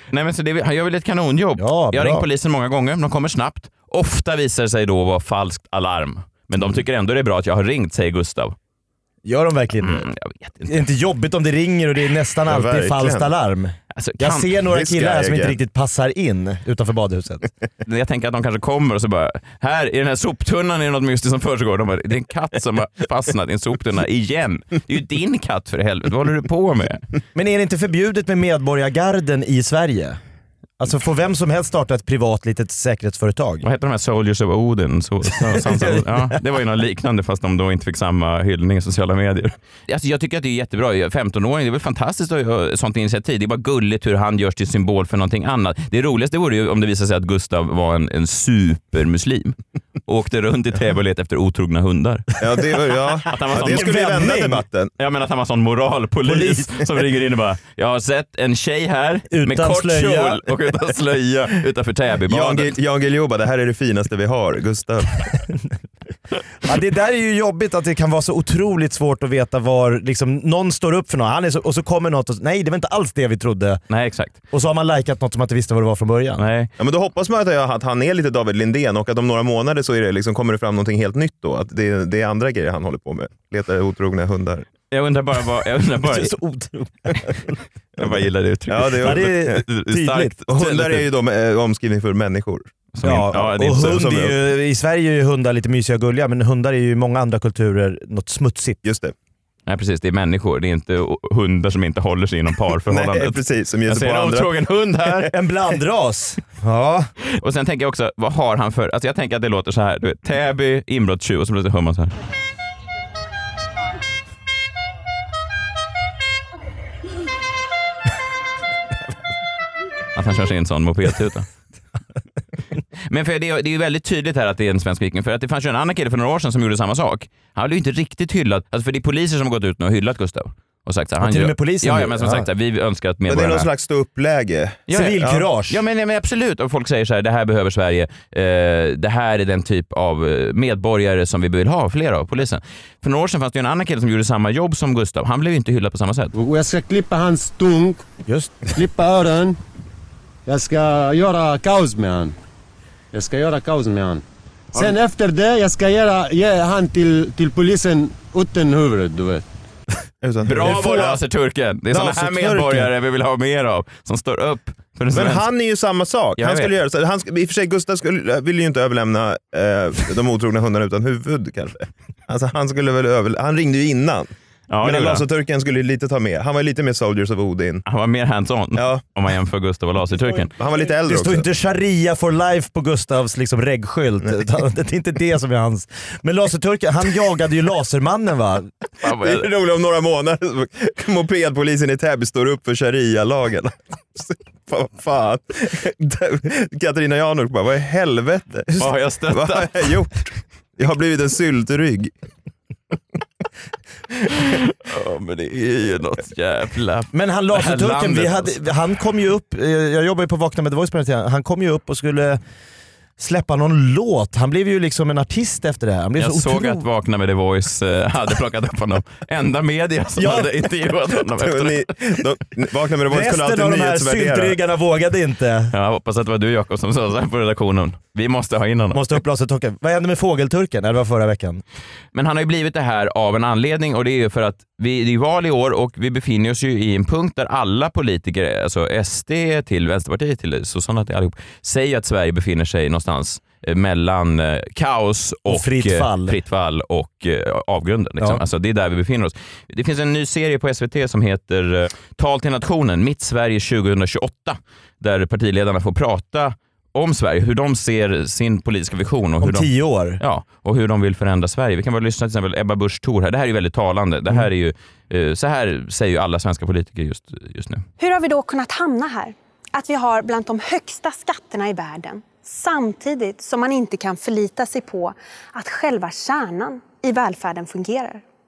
Nej, men så det, han gör väl ett kanonjobb. Ja, jag har bra. ringt polisen många gånger, de kommer snabbt. Ofta visar det sig då vara falskt alarm. Men Mm. de tycker ändå det är bra att jag har ringt, säger Gustav. Gör de verkligen det? Mm, jag vet Det är inte. inte jobbigt om det ringer och det är nästan Ja, alltid verkligen. falskt alarm. Alltså, Jag kan, ser några this killar här guy som inte again. riktigt passar in utanför badhuset. jag tänker att de kanske kommer och så bara, här i den här soptunnan är det något mystiskt som försiggår. De bara, det är en katt som har fastnat i en soptunna igen. Det är ju din katt för helvete, vad håller du på med? Men är det inte förbjudet med medborgargarden i Sverige? Alltså får vem som helst starta ett privat litet säkerhetsföretag? Vad heter de här Soldiers of Odin? Så, så, så, så, ja, det var ju något liknande fast de då inte fick samma hyllning i sociala medier. Alltså, jag tycker att det är jättebra. 15-åring, det är väl fantastiskt att göra ett sånt initiativ. Det är bara gulligt hur han görs till symbol för någonting annat. Det roligaste vore ju om det visade sig att Gustav var en, en supermuslim och åkte runt i Täby och letade efter otrogna hundar. Ja, det, ja. han var ja, sån- det skulle ju vända Vändning. debatten. Jag menar att han var sån moralpolis Polis. som ringer in och bara “Jag har sett en tjej här med Utan kort slöja." kjol och utan slöja utanför Jan Täbybadet”. Guil- Jan Guillou bara, det här är det finaste vi har, Gustav. Ja, det där är ju jobbigt att det kan vara så otroligt svårt att veta var liksom, någon står upp för någon han är så, och så kommer något och så- nej det var inte alls det vi trodde. Nej, exakt. Och så har man likat något som man inte visste vad det var från början. Nej. Ja, men då hoppas man att, jag, att han är lite David Lindén och att om några månader så är det liksom, kommer det fram någonting helt nytt då. Att det, det är andra grejer han håller på med. Letar otrogna hundar. Jag undrar bara vad... Jag undrar bara... Det är så otroligt. Jag bara gillar det uttrycket. Ja, det Ja, är, det är tydligt. Starkt. och hundar är ju då med, eh, omskrivning för människor. Som Ja, in- ja, det är och inte- hund som är ju, I Sverige är ju hundar lite mysiga och gulliga men hundar är ju i många andra kulturer något smutsigt. Just det. Nej, precis. Det är människor. Det är inte o- hundar som inte håller sig inom Nej, eh, parförhållandet. precis. Som ger jag sig på ser en andra. otrogen hund här. En blandras. ja. Och sen tänker jag också, vad har han för... Alltså jag tänker att det låter så här. Du vet, Täby, inbrottstjuv och så plötsligt hör man så här. Att han kör sig i en sån mopedtuta. Men för det, är- det är ju väldigt tydligt här att det är en svensk viking. För att det fanns ju en annan kille för några år sedan som gjorde samma sak. Han blev ju inte riktigt hyllad. Alltså för det är poliser som har gått ut nu och hyllat Gustav. Och sagt så här, han till och gör- med polisen Ja, nu. ja men som Ja. sagt så här, vi önskar att Men det är någon medborgarna... slags ståuppläge. Ja, ja. Civilkurage. Ja men, ja, men absolut. Om folk säger så här, det här behöver Sverige. Eh, det här är den typ av eh, medborgare som vi vill ha fler av, polisen. För några år sedan fanns det ju en annan kille som gjorde samma jobb som Gustav. Han blev ju inte hyllad på samma sätt. Och jag ska klippa hans tung, Just klippa öron. Jag ska göra kaos med han. Jag ska göra kaos med han. Sen efter det, jag ska göra, ge han till, till polisen utan huvudet, du vet. Utan Bra huvud. var Laserturken! alltså, Det är sådana här Laserturken. medborgare vi vill ha mer av, som står upp för den Men svenska. han är ju samma sak. Jag han vet. skulle göra så. Han, sk- I och för sig, Gustav skulle, ville ju inte överlämna eh, de otrogna hundarna utan huvud kanske. Alltså, han, skulle väl över, han ringde ju innan. ja, det Medan gjorde han. laserturken skulle ju lite ta med. Han var ju lite mer Soldiers of Odin. han var mer hands-on Ja, om man jämför Gustav och Laserturken. han var lite äldre Det står också. inte sharia for life på Gustavs liksom reggskylt. utan Det är inte det som är hans. Men Laserturken, han jagade ju Lasermannen va? Fan, vad Det jag- är roligt om några månader så- mopedpolisen i Täby står upp för sharia-lagen. Fan, vad fan. Katarina Janouch bara, vad i helvete? Vad har jag Vad stöttat? har jag gjort? Jag har blivit en syltrygg. Ja, men det är ju något jävla... Men han här Laserturken, vi landet, hade, han kom ju upp, eh, jag jobbar ju på Vakna med The Voice på den här tiden. han kom ju upp och skulle släppa någon låt. Han blev ju liksom en artist efter det här. Han blev Jag så såg otroligt... att Vakna med The Voice eh, hade plockat upp honom. Enda media som Ja. hade intervjuat honom efter det. Ni, de, ni- vakna med det var kunde Resten av alltid de här nyhetsvärdera. syltryggarna vågade inte. Ja, jag hoppas att det var du Jakob som sa så här på redaktionen. Vi måste ha in honom. Måste upp Laserturken. Vad hände med Fågelturken? Nej, det var förra veckan. Men han har ju blivit det här av en anledning och det är ju för att vi, det är ju val i år och vi befinner oss ju i en punkt där alla politiker, alltså SD till Vänsterpartiet till sossarna till allihop, säger att Sverige befinner sig någonstans eh, mellan eh, kaos och, fritt eh, fall. fritt fall och eh, avgrunden. Liksom. Ja. Alltså, det är där vi befinner oss. Det finns en ny serie på SVT som heter eh, Tal till nationen, Mitt Sverige 2028, där partiledarna får prata om Sverige, hur de ser sin politiska vision och hur Om de tio år. Ja, och hur de vill förändra Sverige. Vi kan bara lyssna till exempel Ebba Busch Thor här. Det här är ju väldigt talande. Det Mm. här är ju, eh, så här säger ju alla svenska politiker just, just nu. Hur har vi då kunnat hamna här? Att vi har bland de högsta skatterna i världen samtidigt som man inte kan förlita sig på att själva kärnan i välfärden fungerar.